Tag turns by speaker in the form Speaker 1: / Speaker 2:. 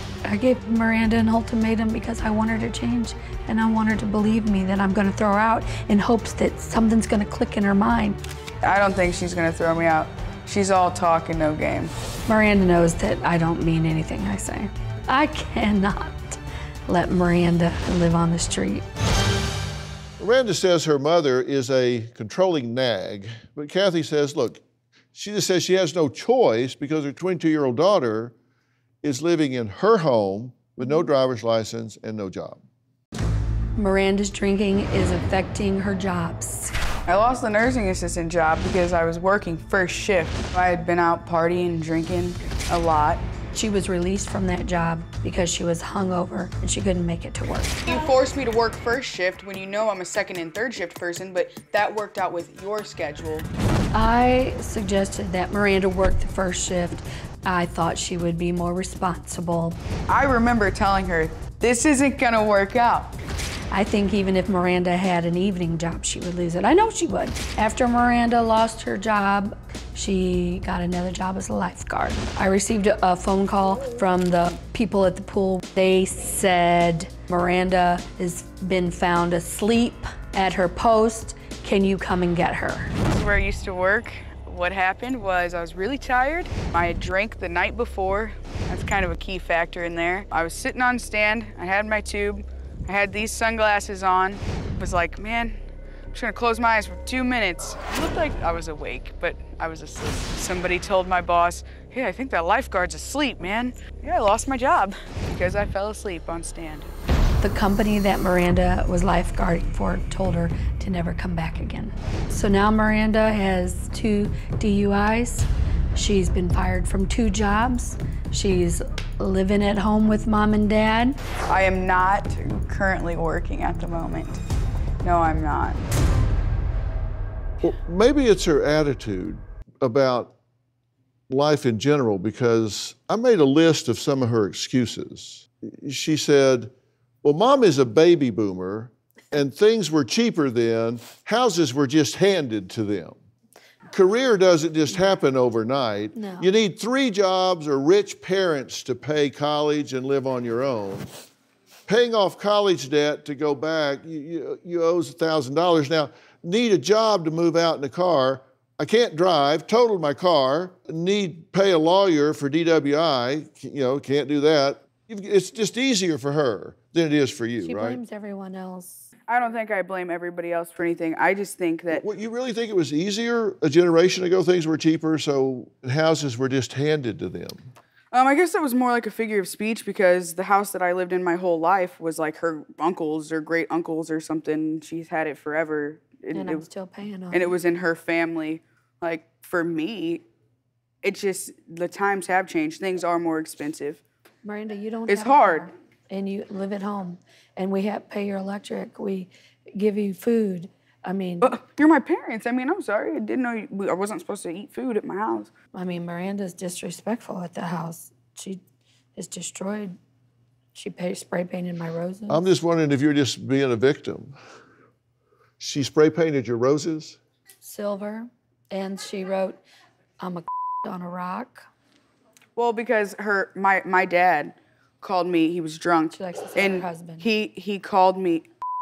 Speaker 1: I gave Miranda an ultimatum because I want her to change and I want her to believe me that I'm gonna throw her out in hopes that something's gonna click in her mind.
Speaker 2: I don't think she's gonna throw me out. She's all talk and no game.
Speaker 1: Miranda knows that I don't mean anything I say. I cannot let Miranda live on the street.
Speaker 3: Miranda says her mother is a controlling nag, but Kathy says, look, she just says she has no choice because her 22 year old daughter is living in her home with no driver's license and no job.
Speaker 1: Miranda's drinking is affecting her jobs.
Speaker 2: I lost the nursing assistant job because I was working first shift. I had been out partying drinking a lot.
Speaker 1: She was released from that job because she was hungover and she couldn't make it to work.
Speaker 2: You forced me to work first shift when you know I'm a second and third shift person, but that worked out with your schedule.
Speaker 1: I suggested that Miranda work the first shift. I thought she would be more responsible.
Speaker 2: I remember telling her, this isn't gonna work out.
Speaker 1: I think even if Miranda had an evening job, she would lose it. I know she would. After Miranda lost her job, she got another job as a lifeguard. I received a phone call from the people at the pool. They said Miranda has been found asleep at her post. Can you come and get her?
Speaker 2: This is where I used to work. What happened was I was really tired. I had drank the night before. That's kind of a key factor in there. I was sitting on stand. I had my tube. I had these sunglasses on. Was like, man, I'm just gonna close my eyes for two minutes. It looked like I was awake, but I was asleep. Somebody told my boss, hey, I think that lifeguard's asleep, man. Yeah, I lost my job because I fell asleep on stand.
Speaker 1: The company that Miranda was lifeguarding for told her to never come back again. So now Miranda has two DUIs. She's been fired from two jobs. She's living at home with mom and dad.
Speaker 2: I am not currently working at the moment. No, I'm not.
Speaker 3: Well, maybe it's her attitude about life in general because I made a list of some of her excuses. She said, Well, mom is a baby boomer and things were cheaper then, houses were just handed to them. Career doesn't just happen overnight.
Speaker 1: No.
Speaker 3: You need three jobs or rich parents to pay college and live on your own. Paying off college debt to go back, you, you, you owe $1,000. Now, need a job to move out in a car. I can't drive, totaled my car, need pay a lawyer for DWI, you know, can't do that. It's just easier for her than it is for you,
Speaker 1: She
Speaker 3: right?
Speaker 1: blames everyone else.
Speaker 2: I don't think I blame everybody else for anything. I just think that
Speaker 3: Well, you really think it was easier a generation ago? Things were cheaper, so houses were just handed to them.
Speaker 2: Um, I guess that was more like a figure of speech because the house that I lived in my whole life was like her uncles or great uncles or something. She's had it forever. It-
Speaker 1: And
Speaker 2: it-
Speaker 1: I'm still paying on
Speaker 2: and
Speaker 1: it.
Speaker 2: it was in her family. Like for me, it's just the times have changed. Things are more expensive.
Speaker 1: Miranda, you don't
Speaker 2: It's
Speaker 1: have a
Speaker 2: hard.
Speaker 1: And you live at home. And we have pay your electric. We give you food. I mean,
Speaker 2: But you're my parents. I mean, I'm sorry. I didn't know you, I wasn't supposed to eat food at my house.
Speaker 1: I mean, Miranda's disrespectful at the house. She is destroyed. She pay, spray painted my roses.
Speaker 3: I'm just wondering if you're just being a victim. She spray painted your roses.
Speaker 1: silver, and she wrote, "I'm a on a rock."
Speaker 2: Well, because her my my dad called me. He was drunk,
Speaker 1: She likes to say her
Speaker 2: and
Speaker 1: husband.
Speaker 2: he he called me